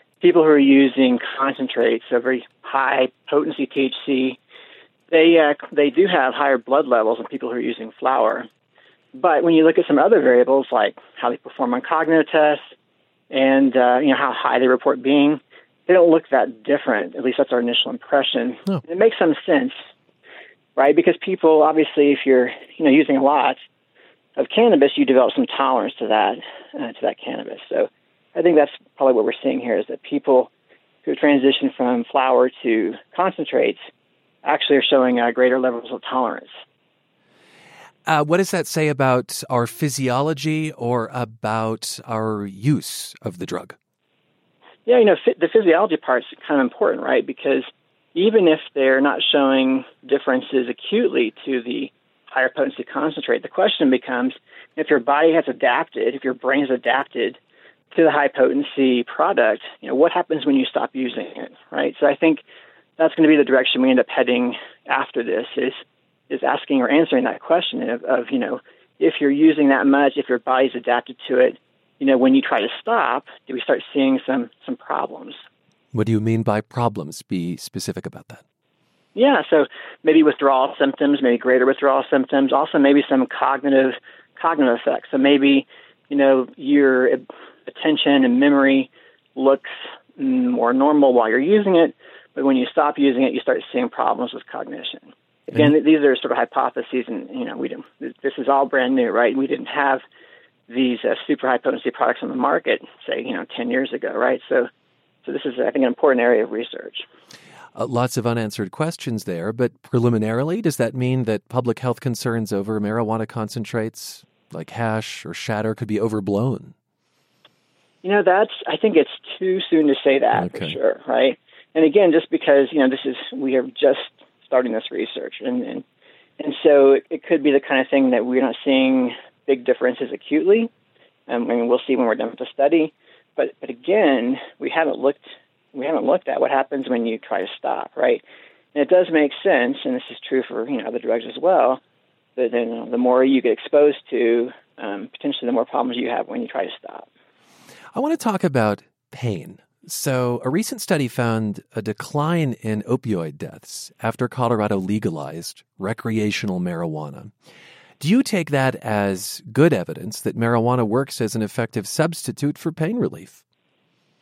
people who are using concentrates, so very high potency THC, they uh, they do have higher blood levels than people who are using flower. But when you look at some other variables like how they perform on cognitive tests and uh, you know how high they report being, they don't look that different. At least that's our initial impression. Oh. It makes some sense, right? Because people obviously, if you're you know using a lot of cannabis, you develop some tolerance to that uh, to that cannabis. So I think that's probably what we're seeing here is that people who transition from flower to concentrates actually are showing uh, greater levels of tolerance. Uh, what does that say about our physiology or about our use of the drug? Yeah, you know, the physiology part's kind of important, right? Because even if they're not showing differences acutely to the higher potency concentrate, the question becomes if your body has adapted, if your brain has adapted to the high potency product, you know, what happens when you stop using it, right? So I think that's going to be the direction we end up heading after this is is asking or answering that question of, of you know, if you're using that much, if your body's adapted to it, you know, when you try to stop, do we start seeing some some problems? What do you mean by problems? Be specific about that. Yeah, so maybe withdrawal symptoms, maybe greater withdrawal symptoms, also maybe some cognitive cognitive effects. So maybe, you know, your attention and memory looks more normal while you're using it, but when you stop using it, you start seeing problems with cognition. Again, these are sort of hypotheses, and you know, we didn't. This is all brand new, right? We didn't have these uh, super high potency products on the market, say, you know, ten years ago, right? So, so this is, I think, an important area of research. Uh, lots of unanswered questions there, but preliminarily, does that mean that public health concerns over marijuana concentrates like hash or shatter could be overblown? You know, that's, I think it's too soon to say that okay. for sure, right? And again, just because, you know, this is, we are just starting this research. And, and, and so it, it could be the kind of thing that we're not seeing big differences acutely. Um, I mean, we'll see when we're done with the study. But, but again, we haven't looked, we haven't looked at what happens when you try to stop, right? And it does make sense, and this is true for, you know, other drugs as well, that you know, the more you get exposed to, um, potentially the more problems you have when you try to stop. I want to talk about pain. So, a recent study found a decline in opioid deaths after Colorado legalized recreational marijuana. Do you take that as good evidence that marijuana works as an effective substitute for pain relief?